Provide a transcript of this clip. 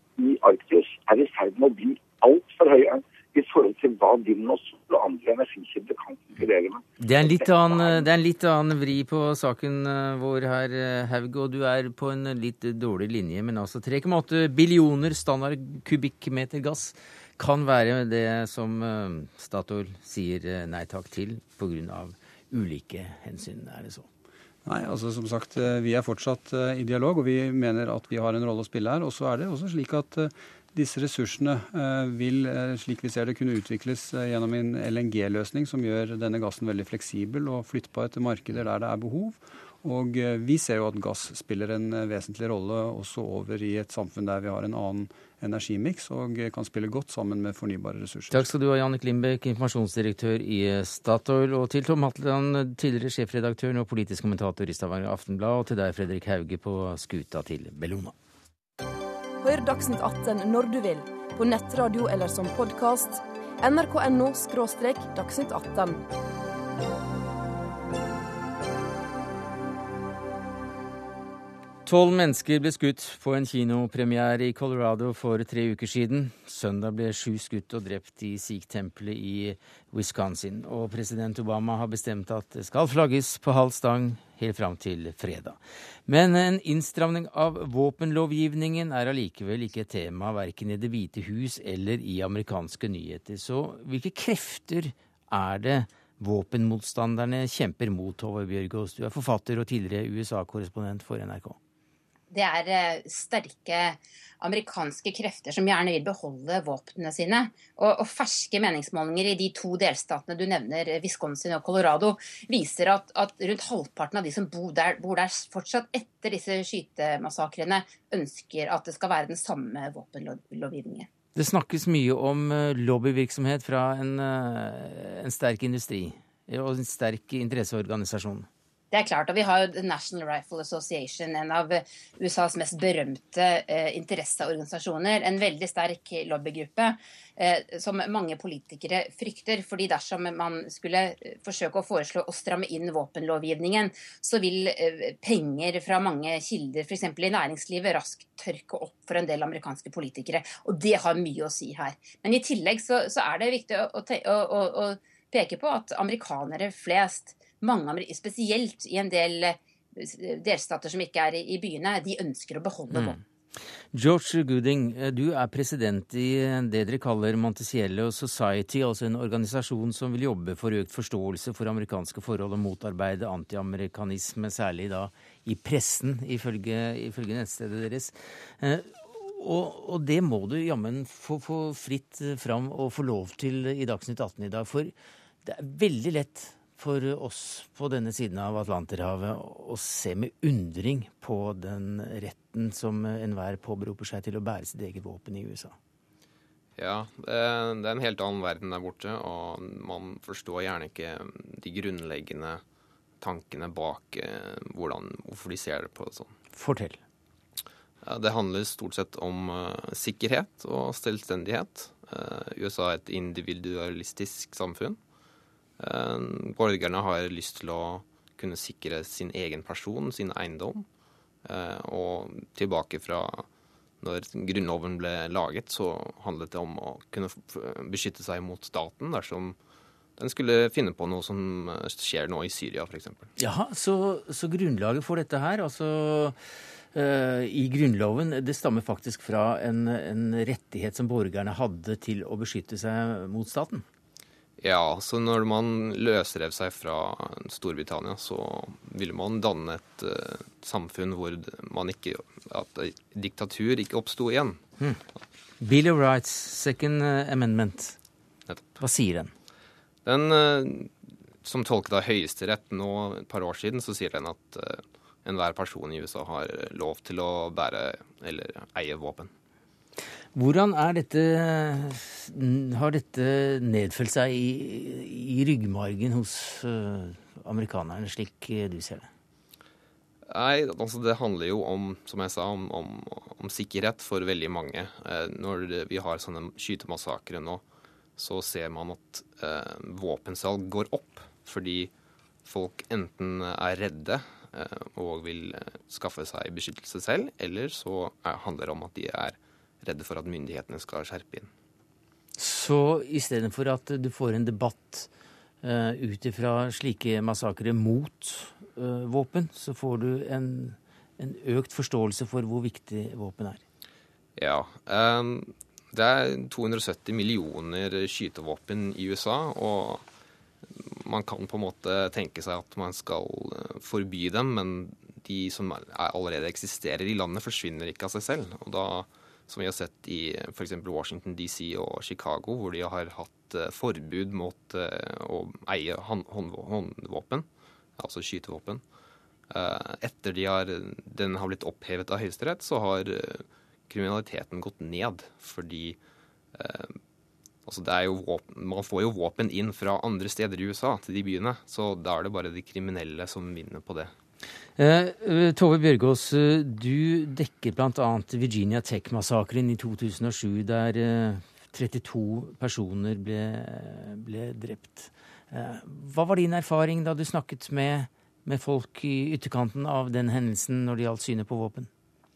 i Arktis er i ferd med å bli altfor høye i forhold til hva vind og andre energikilder kan konkurrere med. Det er, annen, det er en litt annen vri på saken eh, vår her, eh, Haug, og du er på en litt dårlig linje. Men altså 3,8 billioner standard kubikkmeter gass kan være det som Statoil sier nei takk til pga. Ulike hensyn. Er det så? Nei, altså som sagt, Vi er fortsatt i dialog, og vi mener at vi har en rolle å spille her. Og så er det også slik at disse ressursene eh, vil, eh, slik vi ser det, kunne utvikles eh, gjennom en LNG-løsning som gjør denne gassen veldig fleksibel og flyttbar etter markeder der det er behov. Og vi ser jo at gass spiller en vesentlig rolle også over i et samfunn der vi har en annen energimiks og kan spille godt sammen med fornybare ressurser. Takk skal du ha, Jannik Lindbekk, informasjonsdirektør i Statoil, og til Tom Hatland, tidligere sjefredaktør og politisk kommentator i Stavanger Aftenblad, og til deg, Fredrik Hauge, på skuta til Bellona. Hør Dagsnytt 18 når du vil, på nettradio eller som podkast. nrk.no – dagsnytt 18. Tolv mennesker ble skutt på en kinopremiere i Colorado for tre uker siden. Søndag ble sju skutt og drept i Sikh-tempelet i Wisconsin. Og president Obama har bestemt at det skal flagges på halv stang helt fram til fredag. Men en innstramning av våpenlovgivningen er allikevel ikke et tema verken i Det hvite hus eller i amerikanske nyheter. Så hvilke krefter er det våpenmotstanderne kjemper mot, Håvard Bjørgaas? Du er forfatter og tidligere USA-korrespondent for NRK det er eh, sterke amerikanske krefter som gjerne vil beholde våpnene sine. Og, og, ferske meningsmålinger i de to delstatene du nevner, Wisconsin og Colorado, viser at, at rundt halvparten av de som bor der, bor der, fortsatt etter disse skytemassakrene, ønsker at det skal være den samme våpenlovgivningen. Det snakkes mye om eh, lobbyvirksomhet fra en, eh, en sterk industri og en sterk interesseorganisasjon. Det er klart, og Vi har jo The National Rifle Association, en av USAs mest berømte eh, interesseorganisasjoner. En veldig sterk lobbygruppe eh, som mange politikere frykter. fordi Dersom man skulle eh, forsøke å foreslå å stramme inn våpenlovgivningen, så vil eh, penger fra mange kilder, f.eks. i næringslivet, raskt tørke opp for en del amerikanske politikere. Og det har mye å si her. Men i tillegg så, så er det viktig å, å, å, å peke på at amerikanere flest mange, spesielt i en del eh, delstater som ikke er i byene, de ønsker å beholde mm. George Gooding, eh, du er president i det dere kaller Monticello Society, altså en organisasjon som vil jobbe for økt forståelse for amerikanske forhold og motarbeide antiamerikanisme, særlig da i pressen, ifølge, ifølge nettstedet deres. Eh, og, og, det må du jammen få, få fritt fram og få lov til i Dagsnytt 18 i dag, for det er veldig lett for oss på denne siden av Atlanterhavet å se med undring på den retten som enhver påberoper seg til å bære sitt eget våpen i USA? Ja, det er en helt annen verden der borte, og man forstår gjerne ikke de grunnleggende tankene bak eh, hvordan, hvorfor de ser det på det sånn. Fortell. Det handler stort sett om sikkerhet og selvstendighet. USA er et individualistisk samfunn. Borgerne har lyst til å kunne sikre sin egen person, sin eiendom. Og tilbake fra når Grunnloven ble laget, så handlet det om å kunne beskytte seg mot staten dersom den skulle finne på noe som skjer nå i Syria, f.eks. Jaha, så, så, grunnlaget for dette her, altså i Grunnloven, det stammer faktisk fra en, en rettighet som borgerne hadde til å beskytte seg mot staten? Ja, så når man løsrev seg fra Storbritannia, så ville man danne et uh, samfunn hvor man ikke At diktatur ikke oppsto igjen. Hmm. Bill of Rights, second eh, amendment. Hva sier den? Den, uh, som tolket av Høyesterett nå et par år siden, så sier den at uh, enhver person i USA har lov til å bære eller eie våpen. Hvordan dette Har dette nedfelt seg i, i ryggmargen hos uh, amerikanerne, slik du ser det? Nei, altså det handler jo om, som jeg sa, om, om, om sikkerhet for veldig mange. Eh, når vi har sånne skytemassakrer nå, så ser man at eh, våpensalg går opp fordi folk enten er redde eh, og vil eh, skaffe seg beskyttelse selv, eller så er, handler det om at de er redde for at myndighetene skal skjerpe inn. Så istedenfor at du får en debatt uh, ut ifra slike massakrer mot uh, våpen, så får du en, en, økt forståelse for hvor viktig våpen er? Ja. Um, det er 270 millioner skytevåpen i USA, og man kan på en måte tenke seg at man skal forby dem, men de som allerede eksisterer i landet, forsvinner ikke av seg selv. og da som vi har sett i f.eks. Washington DC og Chicago, hvor de har hatt eh, forbud mot eh, å eie håndvåpen, altså skytevåpen. Eh, etter de har, den har blitt opphevet av Høyesterett, så har kriminaliteten gått ned. Fordi altså våpen, man får jo våpen inn fra andre steder i USA til de byene, så da er det bare de kriminelle som vinner på det. Eh, eh, Tove Bjørgaas, eh, du dekker bl.a. Virginia Tech-massakren i 2007, der 32 personer ble, ble drept. Hva var din erfaring da du snakket med, med folk i ytterkanten av den hendelsen når det gjaldt synet på våpen?